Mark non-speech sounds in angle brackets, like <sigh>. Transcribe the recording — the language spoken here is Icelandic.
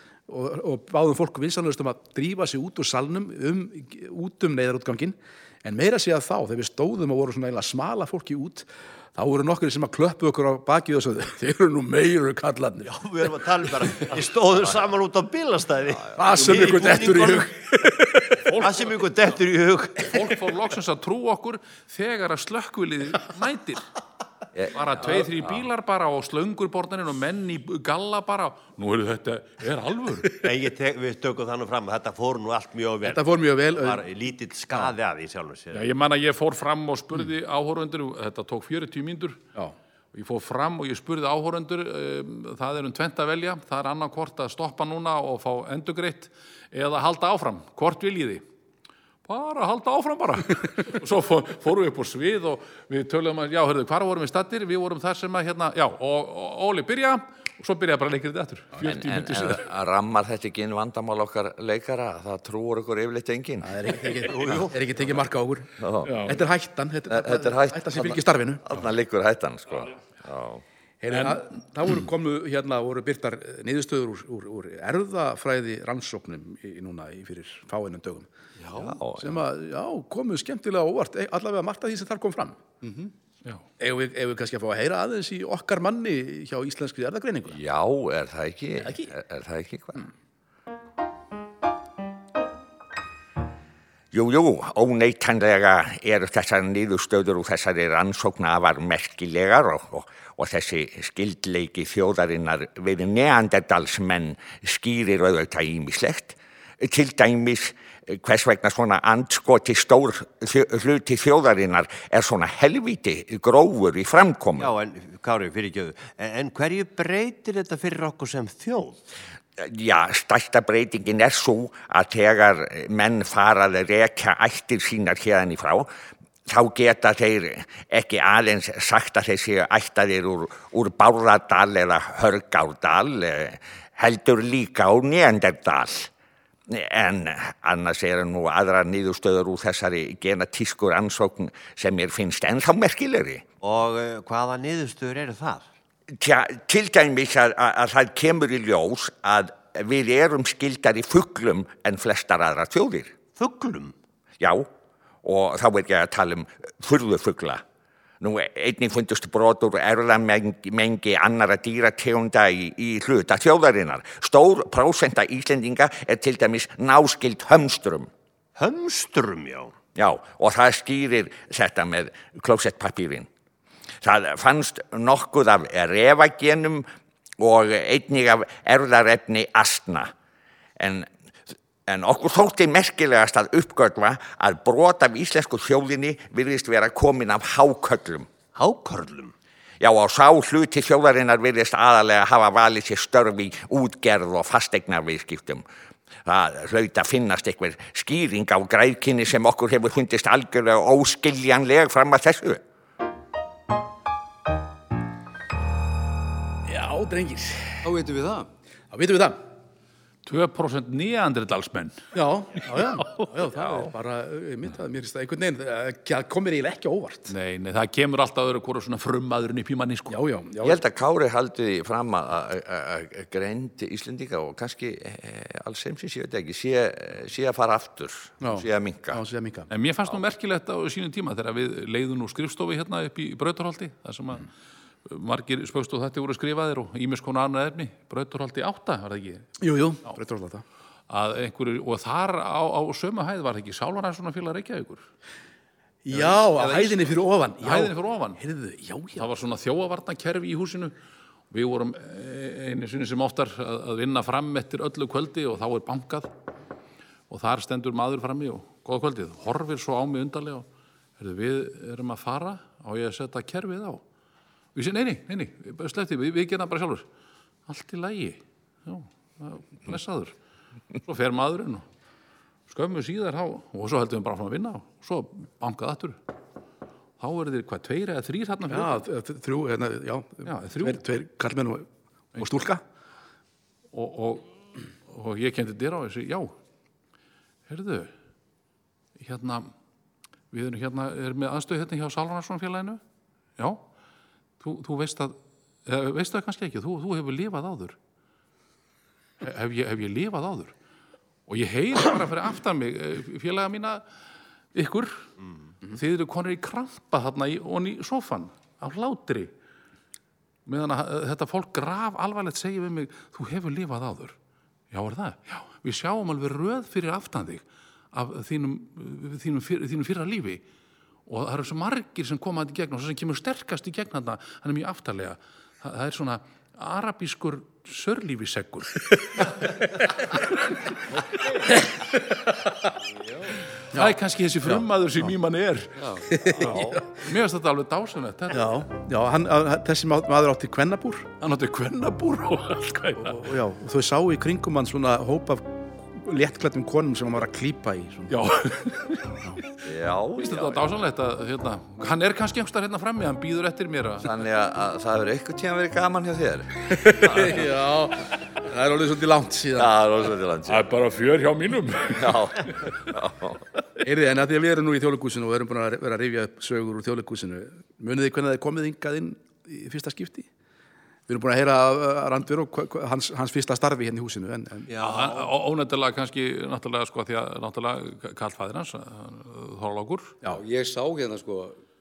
og, og báðum fólku vinsanlegust um að drífa sig út úr salnum, um, út um neyðarútgangin. En meira sé að þá, þegar við stóðum og vorum svona eiginlega að smala fólki út, þá voru nokkur sem að klöppu okkur á bakið og svo, þeir eru nú meiru kallarnir. Já, Við erum að tala um bara, við stóðum saman út á bílastæði. Það sem ykkur dettur í hug. Það sem ykkur dettur í hug. fólk fór loksins að trú okkur þegar að slökkvilið mætir Ég- bara tveið, þrý bílar bara og slöngurborðaninn og menn í galla bara nú er þetta, er alvöru Nei, ég tek, við tökum þannig fram að þetta fór nú allt mjög vel. Þetta fór mjög vel. var lítill skaði að því sjálfum sér. Já, ég man að ég fór fram og spurði áhorfundur, þetta tók 40 mínútur Já. og ég fór fram og ég spurði áhorfundur um, það er um tvent að velja það er annarkvort að stoppa núna og fá endugreitt eða halda áfram, hvort viljið þið? bara halda áfram <laughs> bara og svo fó, fórum við upp á svið og við töluðum að, já, hörðu, hvar vorum við stattir við vorum þar sem að, hérna, já, og, og Óli byrja og svo byrjaði bara leikrið aftur 40 En, en, mínútur en síðar. rammar þetta ekki inn vandamál okkar leikara, það trúur okkur yfirleitt enginn. Það er ekki, ekki, er ekki tekið marka á okkur. Já. Þetta er hættan. Þetta, Þetta er hætt. hættan sem fylgir starfinu. Þarna liggur hættan, sko. Já. Heyri, en, þá voru komu hérna, voru byrtar niðurstöður úr, úr, úr erðafræði rannsóknum í, í núna í fyrir fáinnum dögum. Já, sem að, já, komu skemmtilega á óvart, e- allavega margt af því sem þar kom fram. Mhm. Já. Ef við, ef við kannski að fá að heyra aðeins í okkar manni hjá íslenskri erðagreiningu. Já, er það ekki? ekki? Er, er það ekki hvað? Jú, jú, óneitanlega eru þessar niðurstöður og þessari rannsóknafar merkilegar og, og, og þessi skildleiki þjóðarinnar við neanderdalsmenn skýrir auðvitað ímislegt. Til dæmis eh, hvers vegna svona andskoti stór þjó- hluti þjóðarinnar er svona helviti grófur í framkomu. Já, en Kári, fyrirgjöðu, en, en hverju breytir þetta fyrir okkur sem þjóð? Já, stærsta breytingin er svo að þegar menn faraði rekja ættir sínar hérðan í frá, þá geta þeir ekki aðeins sagt að þeir séu ættaðir úr, úr Bárðardal eða Hörgárdal eh, heldur líka úr Nýjandardal. En annars eru nú aðra nýðustöður úr þessari genatískur ansókn sem mér finnst ennþá merkilegri. Og uh, hvaða niðurstöður eru það? Tja, til dæmis að, að, að það kemur í ljós að við erum skildar í fuglum en flestar aðra þjóðir. Fuglum? Já, og þá er ég að tala um furðufugla. Nú, einnig fundust brotur erðamengi mengi annara dýrategunda í, í hluta þjóðarinnar. Stór prósenta Íslendinga er til dæmis náskild hömstrum. Hömstrum, já. Já, og það skýrir þetta með klósettpapírin. Það fannst nokkuð af refagenum og einnig af erðarefni astna. En, en okkur þótti merkilegast að uppgötva að brot af íslensku þjóðinni virðist vera komin af háköllum. Hákörlum? Já, og sá hluti þjóðarinnar virðist aðalega hafa valið sér störf í útgerð og fastegnarviðskiptum. Það hlaut að finnast einhver skýring á græðkynni sem okkur hefur hundist algjörlega óskiljanleg fram að þessu. Já, drengir. Þá veitum við það. Þá vitum við það. 2% nýjandridalsmenn. Já, já, <laughs> já. já, já það er bara, ég myndi að mér finnst það einhvern veginn, eh, það komir eiginlega ekki á óvart. Nei, nei, það kemur alltaf öðru hvora svona frumadurinn upp í manni, sko. Já, já, já. Ég held að Kári haldi því fram að- að að- að greind Íslendinga og kannski eh, alls heimsins, ég veit ekki, sé, sé að fara aftur, sé að minka. Já, sé að minka. En mér fannst nú merkilegt á sínum tíma þegar við leiðum nú skrifstofi hérna upp í Brautarholti, þar sem að margir spöxt og þetta voru skrifaðir og ímis konar annað efni, Brautarholti 8, var það ekki? Jú, jú, breytur alltaf það. Að einhverju, og þar á, á sömu hæð var það ekki sálarannsóna félag Reykjavíkur. Já, að hæðinni fyrir ofan. Já. Hæðinni fyrir ofan. Heyrðu, já, já. Það var svona þjóavarnakerfi í húsinu. Við vorum eh, einu sinni sem oftar að að vinna fram eftir öllu kvöldi og þá er bankað og þar stendur maður frammi og góða kvöldið, horfir svo á mig undarlega og heyrðu, við erum að fara og ég að setja kerfið á. Við séum, neini, neini, sleppti, við, við gerum það bara sjálfur. Allt í lægi, já, það- blessaður. Svo fer maðurinn og skömmu síðar há og svo heldum við bara áfram að vinna og svo bankað aftur. Þá eru þeir hvað, tveir eða þrýr hérna Já, þ- þ- þrjú, hérna, já. Já, þrjú. Tveir, tveir kallmenn og, og stúlka. og, og, og ég kendi dyr á þessu, já, heyrðu, hérna, við erum hérna, erum með aðstöð hérna hjá Salvarsson félaginu, já, þú, þú veist að, eða, veist það kannski ekki, þú, þú hefur lifað áður, hef ég, hef ég lifað áður og ég heyri bara fyrir aftan mig, eh, félaga mína, ykkur, þið eru konur í krampa þarna í, onni í sofan, á hlátri, meðan að eh, þetta fólk graf alvarlegt segir við mig, þú hefur lifað áður já er það, já, við sjáum alveg röð fyrir aftan þig af þínum, eh, þínum, fyr, þínum fyrra lífi og það eru svo margir sem koma þetta í gegn og svo sem kemur sterkast í gegn þarna, hann er mjög aftarlega Þa, það er svona arabískur sörlífiseggur <laughs> það er kannski þessi frumaður sem í mann er já. mér finnst þetta alveg dásunett þetta Já, já, hann, hann- þessi ma- maður átti kvennabúr. hann átti kvennabúr og allt hvað er það Og já, og þau sáu í kringum hann svona hóp af léttklættum konum sem hann var að klípa í. Svona. Já, Já, finnst já, þetta dásanlegt að hérna, hann er kannski einhverstað hérna frammi, hann býður eftir mér að þannig að, að það hefur eitthvað tíma verið gaman hjá þér. <laughs> Já, það er alveg svolítið langt síðan. Já, rosalega langt. er bara fjör hjá mínum. Já, Heyrði, en að því að við erum nú í þjóðleikúsinu og erum búin að vera að rifja upp sögur úr þjóðleikúsinu, munið þið hvernig þið komið yngað inn í fyrsta skipti? Við erum búin að heyra af, uh, Randver og hva- hva- hans, hans fyrsta starfi hérna í húsinu, en, en Já, hann- ó- ónættilega kannski, náttúrulega sko, því að náttúrulega kallfæðir hans, Þorlákur, Og ég sá hérna sko,